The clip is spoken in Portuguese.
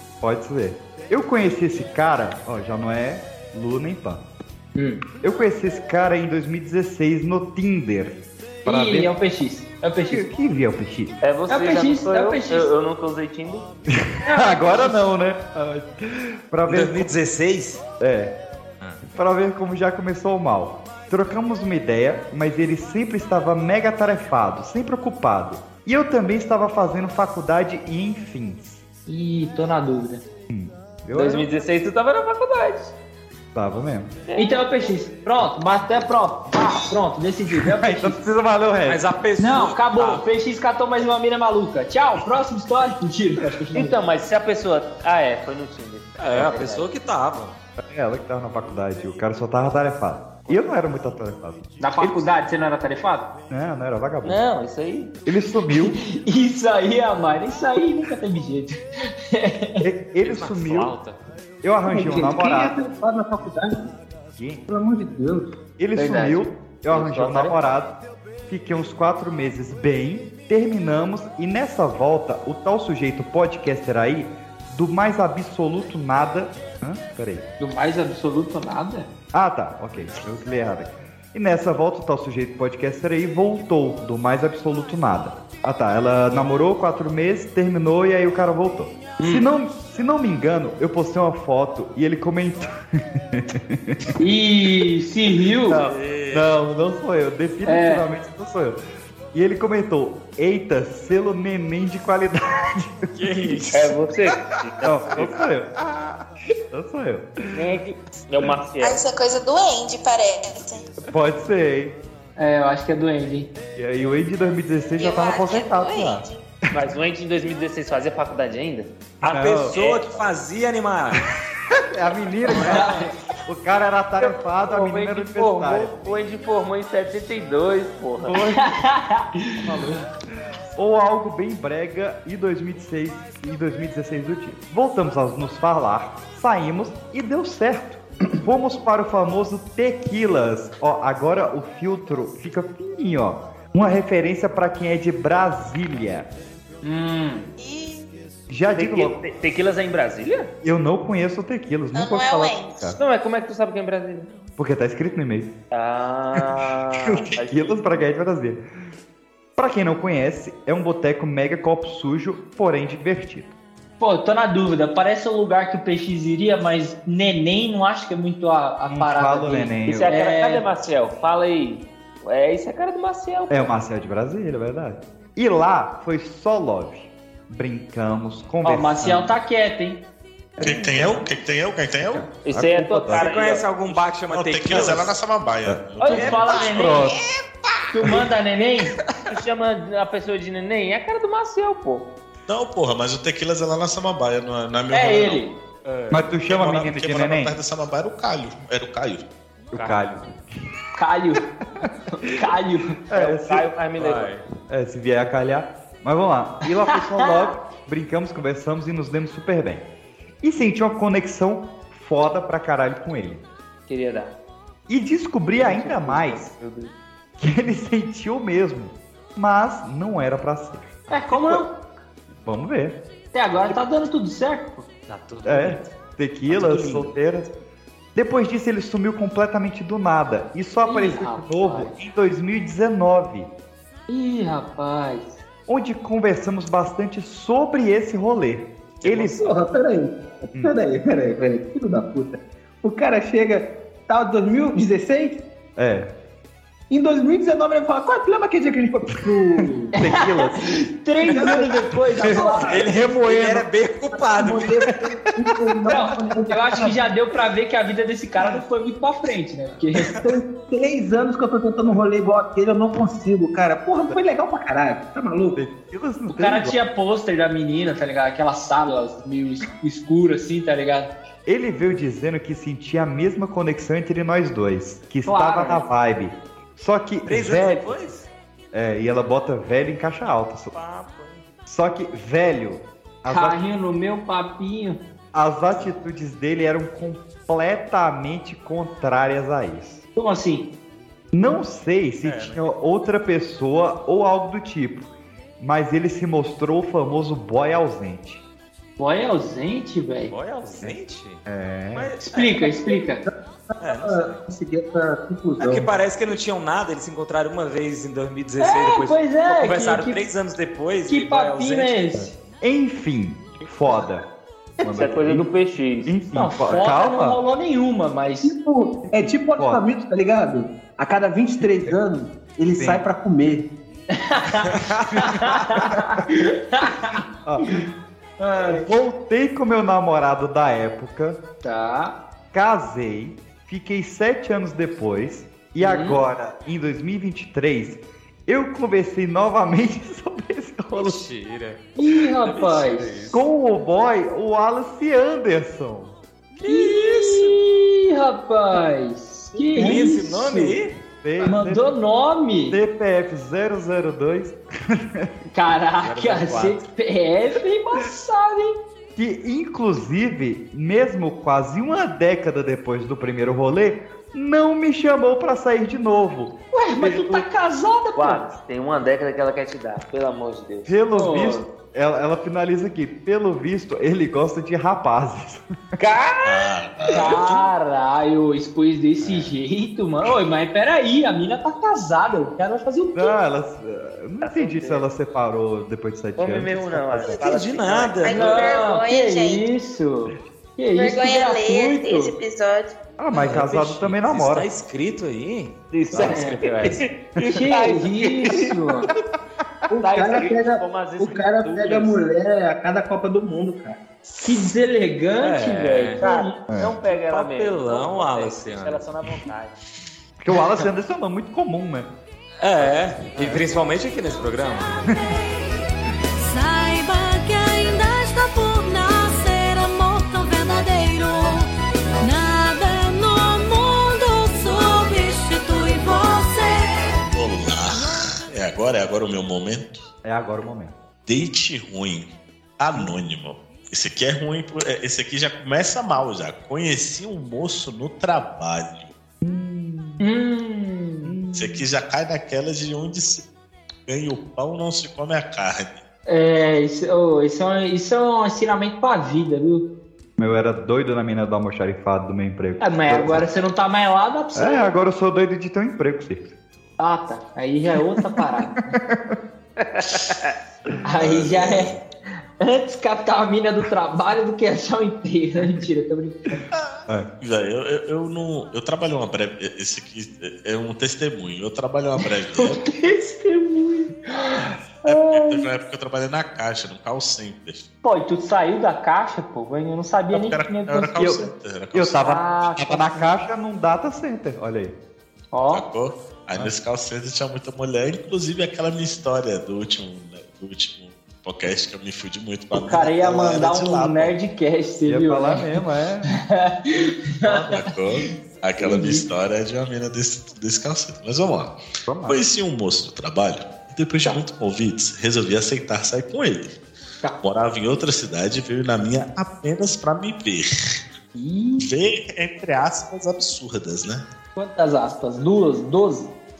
Pode ser. Eu conheci esse cara, ó, já não é Lu nem Pan. Hum. Eu conheci esse cara em 2016 no Tinder. Ih, é o PX. É o PX. Quem viu o PX? É você, É o já não PX, sou é o eu. PX. Eu, eu nunca usei Tinder. Agora não, né? Pra ver 2016? É. Ah. Pra ver como já começou o mal. Trocamos uma ideia, mas ele sempre estava mega tarefado, sempre ocupado. E eu também estava fazendo faculdade e enfim. Ih, tô na dúvida. Eu 2016 tu tava na faculdade. estava mesmo. Então é o PX. Pronto, bateu a prova. Pá, pronto, decidido. É o PX. Então precisa valer o resto. Mas a pessoa. tá. Não, acabou. PX catou mais uma mina maluca. Tchau, próximo história. Mentira. Então, mas se a pessoa. Ah, é, foi no Tinder. É, a pessoa que tava. É ela que tava na faculdade, o cara só tava tarefado. E eu não era muito atarefado. Na faculdade você não era tarefado? É, Não, não era vagabundo. Não, isso aí. Ele sumiu. Isso aí, Amara, isso aí nunca teve jeito. Ele sumiu. Eu arranjei um Quem é namorado. atrapalhado na faculdade? Pelo amor de Deus. Ele Verdade. sumiu, eu arranjei um Verdade. namorado, fiquei uns quatro meses bem, terminamos e nessa volta o tal sujeito podcaster aí, do mais absoluto nada. Hã? Peraí. Do mais absoluto nada? Ah tá, ok, eu que li errado aqui. E nessa volta o tal sujeito podcaster aí voltou, do mais absoluto nada. Ah tá, ela namorou quatro meses, terminou e aí o cara voltou. Hum. Se, não, se não me engano, eu postei uma foto e ele comentou. E se riu? Não, não, não sou eu. Definitivamente É. não sou eu. E ele comentou: Eita, selo neném de qualidade. Que isso? É você. assim. Não, não sou eu. tá Não sou eu. É o Marcelo. Ah, isso é coisa do Andy, parece. Pode ser, hein? É, eu acho que é do Andy. é E aí o Andy 2016 já tava aposentado, lá. Mas o Andy em 2016 fazia faculdade ainda? A Não. pessoa É. que fazia animar. É A menina que tava- O cara era atarefado, a menina era universitária. Formou, o Andy formou em 72, porra. Ou algo bem brega e 2016 e 2016 do tipo. Voltamos a nos falar, saímos e deu certo. Fomos para o famoso Tequilas. Ó, agora o filtro fica fininho, ó. Uma referência para quem é de Brasília. Hum. Já digo Tequi- logo, te- Tequilas é em Brasília? eu não conheço o Tequilas, nunca ouvi falar desse cara. Não, mas como é que tu sabe que é em Brasília? Porque tá escrito no e-mail. Ah. o Tequilas pra quem é de Brasília. Pra quem não conhece, é um boteco mega copo sujo, porém divertido. Pô, eu tô na dúvida. Parece um lugar que o PX iria, mas neném não acho que é muito a, a parada. fala o dele. neném, Isso é a eu- cara- É. cadê, Marcel? Fala aí. É, isso é a cara do Marcel. É o Marcel de Brasília, é verdade. E lá foi só love. Brincamos, Ó, o conversamos. Marcel tá quieto, hein? Quem tem eu? Quem tem eu? Quem tem eu? Isso aí é tua cara, Você conhece ó. algum bar que chama Não, Tequilas é lá na Samambaia. Olha, É tu Tá fala neném. Pronto. Tu manda neném, tu chama a pessoa de neném, é a cara do Marcel, pô. Não, porra, mas o Tequilas é lá na Samambaia, não é, não é meu É rolê, não. ele. Mas tu chama a morava- menina quem de morava neném? perto da Samambaia era o Caio. Era o Caio. O Calho. Calho. Calho. É, o Caio faz me lembrar. É, se vier a calhar. Mas vamos lá. E lá foi só love, brincamos, conversamos e nos demos super bem. E senti uma conexão foda pra caralho com ele. Queria dar. E descobri ainda mais que ele sentiu mesmo, mas não era pra ser. É, como não? Vamos ver. Até agora tá dando tudo certo, pô. Tá tudo É, Tá tequilas, tudo lindo. solteiras. Depois disso, ele sumiu completamente do nada e só apareceu de novo em 2019. Ih, rapaz. Onde conversamos bastante sobre esse rolê. Ele. Porra, peraí. Peraí, peraí, peraí. Filho da puta. O cara chega. Tá 2016? É. Em 2019 ele fala, qual é, lembra aquele dia que a gente foi pro... Tequila? Três anos depois, tá lá. Ele remoendo. Ele era bem ocupado. Não, eu acho que já deu pra ver que a vida desse cara não foi muito pra frente, né? Porque Tem Então, três anos que eu tô tentando um rolê igual aquele, eu não consigo, cara. Porra, foi legal pra caralho. Tá maluco? o cara tinha pôster da menina, tá ligado? Aquela sala meio es- escura assim, tá ligado? Ele veio dizendo que sentia a mesma conexão entre nós dois, que Claro. estava na vibe. Só que. Três anos velho, depois? É, e ela bota velho em caixa alta. Só, só que, velho, as, Carrinho no meu papinho. as atitudes dele eram completamente contrárias a isso. Como assim? Não sei É, se né? tinha outra pessoa ou algo do tipo, mas ele se mostrou o famoso boy ausente. Boy ausente, velho. Boy ausente? É. Explica, explica. É, não sei. Consegui essa É conclusão. porque parece que não tinham nada, eles se encontraram uma vez em 2016, É, depois pois é, conversaram que- que- três anos depois. que e vai papinho ausente. é esse? Enfim, foda. Isso é coisa do PX. Enfim, Não, fo- foda não calma. rolou nenhuma, mas. Tipo, é tipo o orçamento, tá ligado? A cada 23 anos, ele Sim. sai pra comer. Ó, é, Voltei com meu namorado da época. Tá. Casei. Fiquei sete anos depois. E Hum. agora, em 2023, eu conversei novamente sobre esse rolo. Mentira. Ih, rapaz. Com o boy, o Wallace Anderson. Que isso? Ih, rapaz. Que Tem isso? esse nome aí? Tem- Mandou nome. CPF 002. Caraca, 004. CPF é embaçado, hein? Que, inclusive, mesmo quase uma década depois do primeiro rolê, não me chamou pra sair de novo. Ué, mas tu tá casada, pô. Quatro, tem uma década que ela quer te dar, pelo amor de Deus. Pelo Pô. visto, ela, ela finaliza aqui. Pelo visto, ele gosta de rapazes. Caralho, expôs desse jeito, mano. Oi, mas peraí, a mina tá casada. O cara vai fazer o quê? Não, ela, eu não entendi se ela separou depois de sete Homem anos. mesmo não, Ela- olha. Não entendi nada. Ai, que Não, vergonha, que gente. isso? Que é isso, que Vergonha é ler gratuito. esse episódio. Ah, É, mas casado também namora. Tá escrito aí? Isso Tá é- escrito aí. Que isso? O Tá cara escrito pega, como as o cara escrituras. pega mulher a cada Copa do Mundo, cara. Que deselegante, É. velho. Cara, não pega ela mesmo. Papelão, Não consegue, Wallace, Deixa mano. ela só na vontade. Porque o Wallace Anderson é um nome muito comum, né? É, e principalmente aqui nesse programa. Saiba que ainda está por nascer amor tão verdadeiro. Nada no mundo substitui você. Olá. É agora? É agora o meu momento? É agora o momento. Date ruim. Anônimo. Esse aqui é ruim. por- é, Esse aqui já começa mal já. Conheci um moço no trabalho. Hum, Esse aqui já cai naquela de onde se ganha o pão, não se come a carne. é, isso, ô, isso, é um, isso é um ensinamento pra vida, viu? É, Eu era doido na mina do almoxarifado do meu emprego. Ah, mas agora você não tá mais lá, dá pra você. É, agora eu sou doido de ter um emprego, sim. Ah, tá. Aí já é outra parada. né? Aí já é antes catar a mina do trabalho do que achar o inteiro. Mentira, tô brincando. É. Já, eu, eu, eu não. Eu trabalhei uma breve. Esse aqui é um testemunho. Eu trabalhei uma breve. Um né? É Testemunho. Teve uma época que eu trabalhei na caixa, no call center. Pô, e tu saiu da caixa, pô? Eu não sabia Tá nem que tinha era call acontecido. center, era call Eu tava, Ah, tava na caixa num data center, olha aí. Sacou? Ah. Aí nesse call center tinha muita mulher, inclusive aquela minha história do último, né, do último podcast que eu me fudi muito com a O cara ia ela era mandar de um lá, nerdcast, você Ia viu? né? falar mesmo, é. sacou? Aquela minha história é de uma mina desse, desse call center. Mas vamos lá. Conheci um moço do trabalho e depois de muito convites, resolvi aceitar sair com ele. Morava em outra cidade e veio na minha apenas pra me ver. Ver entre aspas absurdas, né? É, Quantas aspas? Duas? Doze?